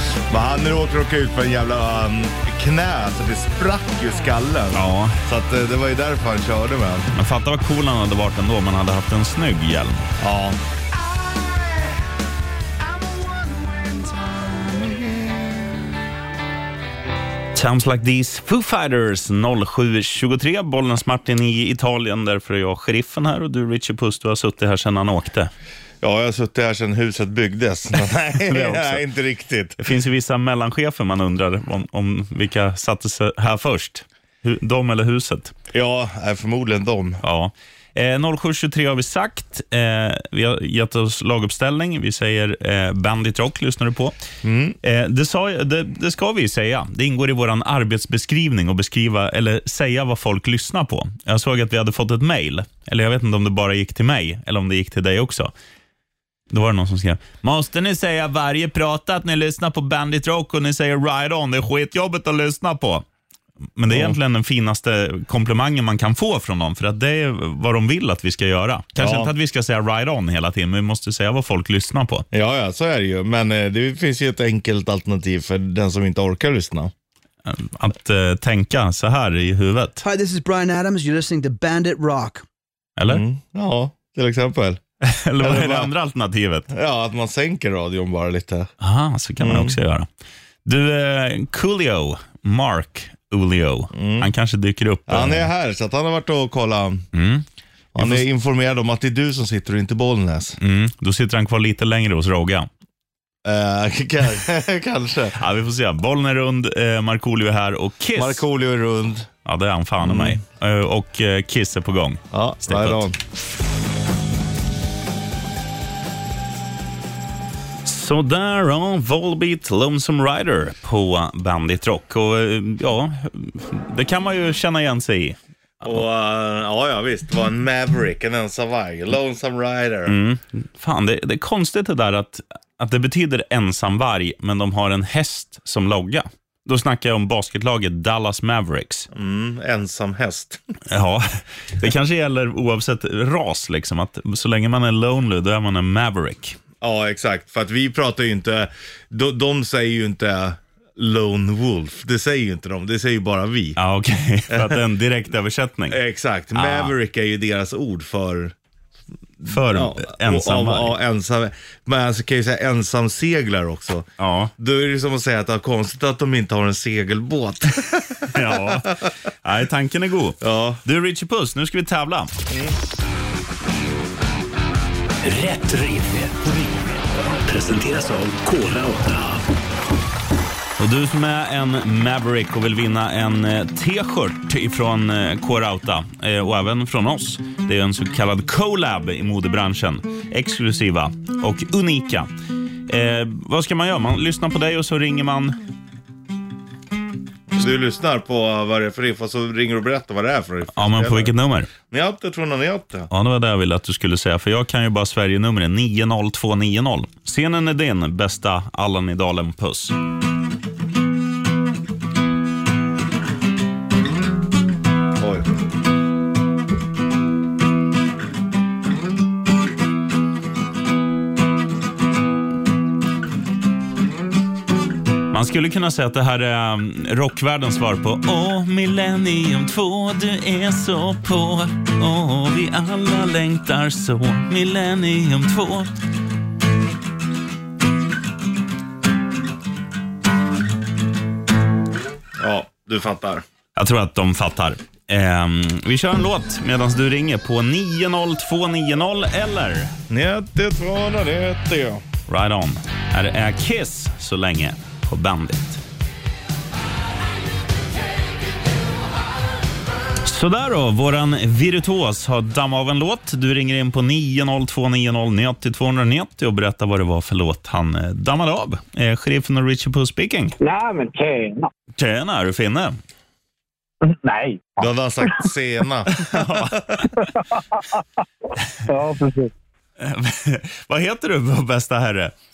Men han råkade åka ut på en jävla um, knä så det sprack ju skallen. Ja, Så att, eh, det var ju därför han körde med. men fatta vad cool han hade varit ändå om han hade haft en snygg hjälm. Ja. Sounds like these Foo Fighters 07.23. Bollnäs Martin i Italien. Därför är jag sheriffen här och du Richie Puss, du har suttit här sedan han åkte. Ja, jag har suttit här sedan huset byggdes. Nej, Det också. nej, inte riktigt. Det finns ju vissa mellanchefer man undrar om, om vilka satte sig här först. Hu- De eller huset. Ja, nej, förmodligen dem. Ja. Eh, 07.23 har vi sagt. Eh, vi har gett oss laguppställning. Vi säger eh, Bandit Rock, lyssnar du på. Eh, det, sa, jag- det, det ska vi ju säga. Det ingår i vår arbetsbeskrivning att beskriva, eller säga vad folk lyssnar på. Jag såg att vi hade fått ett mejl, eller jag vet inte om det bara gick till mig, eller om det gick till dig också. Då var det någon som skrev. Måste ni säga varje prata att ni lyssnar på Bandit Rock och ni säger Ride On? Det är skitjobbigt att lyssna på. Men det är egentligen den finaste komplimangen man kan få från dem, för att det är vad de vill att vi ska göra. Kanske Ja. inte att vi ska säga Ride On hela tiden, men vi måste säga vad folk lyssnar på. Ja, ja, så är det ju. Men eh, det finns ju ett enkelt alternativ för den som inte orkar lyssna. Att eh, tänka så här i huvudet, Hi, this is Brian Adams. You're listening to Bandit Rock. eller? Mm. Ja, till exempel. Eller vad är Eller det bara- andra alternativet? Ja, att man sänker radion bara lite. Aha, så kan man också göra. Du, eh, Coolio, Mark Olio, han kanske dyker upp. Mm. Han eh, är här, så att han har varit och kollat. Han är informerad om att det är du som sitter och inte Bollnäs. mm, då sitter han kvar lite längre hos Rogga. Eh, k- kanske. Ja, vi får se. Bollen är rund, eh, Markoolio är här och Kiss. Markoolio är rund. ja, det är han fan i mig. Eh, och eh, Kiss är på gång. Mm. Ja, Step right up. on. Sådär, ja. Volbeat Lonesome Rider på Bandit Rock. Och, eh, ja, det kan man ju känna igen sig i. Och, eh, ja, ja, visst. Det var en Maverick, en ensam varg, Lonesome Rider. Fan, det, det är konstigt det där att, att det betyder ensam varg, men de har en häst som logga. Då snackar jag om basketlaget Dallas Mavericks. Mm, ensam häst. Ja, det kanske gäller oavsett ras, liksom, att så länge man är lonely, då är man en maverick. Ja, exakt. För att vi pratar ju inte, de, de säger ju inte Lone Wolf. Det säger ju inte de, det säger ju bara vi. Ja, okej. För att det är en direkt översättning. Exakt. Maverick är ju deras ord för För ensam och- och- varg. och ensam. Men alltså kan ju säga ensamseglare också. Ja, Då är det som att säga att det är konstigt att de inte har en segelbåt. ja. Nej, tanken är god. Ja. Du, Richie Puss, nu ska vi tävla. Rätt riff. Presenteras av Kora 8. Och du som är en Maverick och vill vinna en eh, t-shirt ifrån eh, K-Rauta eh, och även från oss. Det är en så kallad collab i modebranschen. Exklusiva och unika. Eh, vad ska man göra? Man lyssnar på dig och så ringer man. Du lyssnar på eh, vad det är för riff och så ringer du och berättar vad det är för riff. Ja, men på vilket nummer? Njatte, tror ni njatte? Ja, det var det jag ville att du skulle säga, för jag kan ju bara Sverige-numren 90290. Scenen är din, bästa Allan i dalen. Puss. Oj. Man skulle kunna säga att det här är um, rockvärldens svar på Åh, Millennium 2, du är så på Åh, vi alla längtar så Millennium 2 Ja, du fattar. Jag tror att de fattar. Ehm, vi kör en låt medan du ringer på 90290 eller Njatte, tror ni njatte, ja. Right On. Här är Kiss så länge på Bandit. Sådär då, våran virtuos har dammat av en låt. Du ringer in på 9029090 och berättar vad det var för låt han eh, dammade av. Eh, sheriffen och Richard Puss speaking. Nej, men tjena. Tjena, är du finne? Nej. Då hade han sagt sena. Ja, precis. Eh, vad heter du, vår bästa herre?